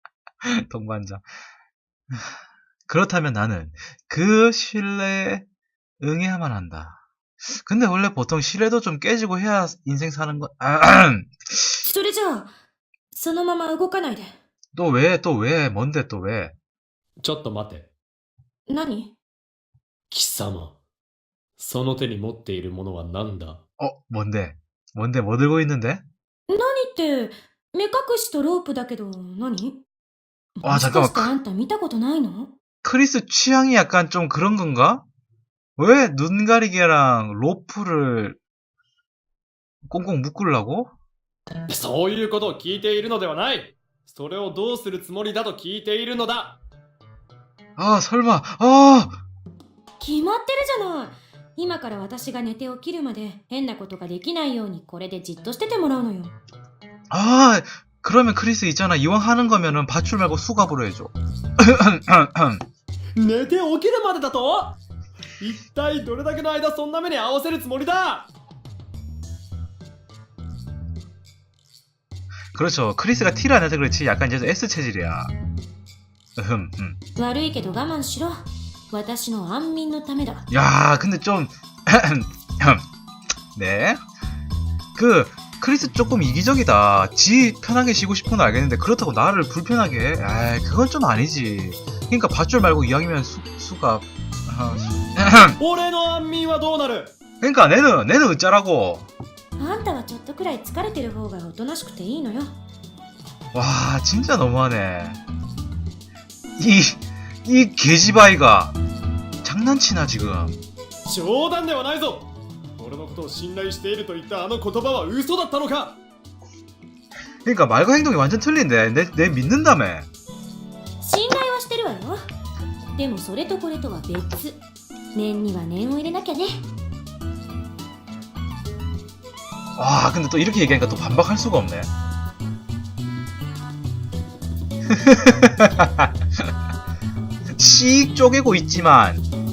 동반자. 그렇다면 나는 그 신뢰에 응해야만 한다. 근데 원래 보통 신뢰도 좀 깨지고 해야 인생 사는 거. 아, 그래서, そのまま動かないで.또 왜? 또 왜? 뭔데 또 왜? ちょっと待て.何?貴様.その手に持っているものは何だ? 어, 뭔데? 뭔데 뭐 들고 있는데? 何って目隠しとロープだけど何? 와, 잠깐 만. 그, 안타 미타 것도 나이 노? 크리스 취향이 약간 좀 그런 건 가? 왜 눈 가리개랑 로프를 꽁꽁 묶으려 고? そういうことを聞いているのではない。それをどうするつもりだと聞いているのだ。ああ、설마ああ。決まってるじゃない。今から私が寝て起きるまで変なことができないようにこれでじっとしててもらうのよ。 아 그러면 크리스 있잖아. 이왕 하는 거면은 밧줄 말고 수갑으로 해줘. 寝て起きるまでだと一体どれだけの間そんな目に合わせるつもりだ 그렇죠. 크리스가 티를 안 내서 그렇지. 약간 이제 S 체질이야. 흠, 흠. 悪いけど我慢しろ私の安眠のためだ야 근데 좀 네. 그 크리스 조금 이기적이다. 지 편하게 쉬고 싶은 건 알겠는데 그렇다고 나를 불편하게 에 그건 좀 아니지. 그러니까 밧줄 말고 이왕이면 수, 수갑. 아, 수- 俺の安眠はどうなる 그러니까 내는 내는 어쩌라고. 와 진짜 너무하네. 이 이 개지바이가 장난치나 지금. 冗談ではないぞ俺のことを信頼していると言ったあの言葉は嘘だったのか？그러니까 말과 행동이 완전 틀린데 내, 내 믿는다 며. 信頼はしてるわよ。でもそれとこれとは別。念には念を入れなきゃね。와 근데 또 이렇게 얘기하니까 또 반박할 수가 없 네. 씩 쪼개고 있지만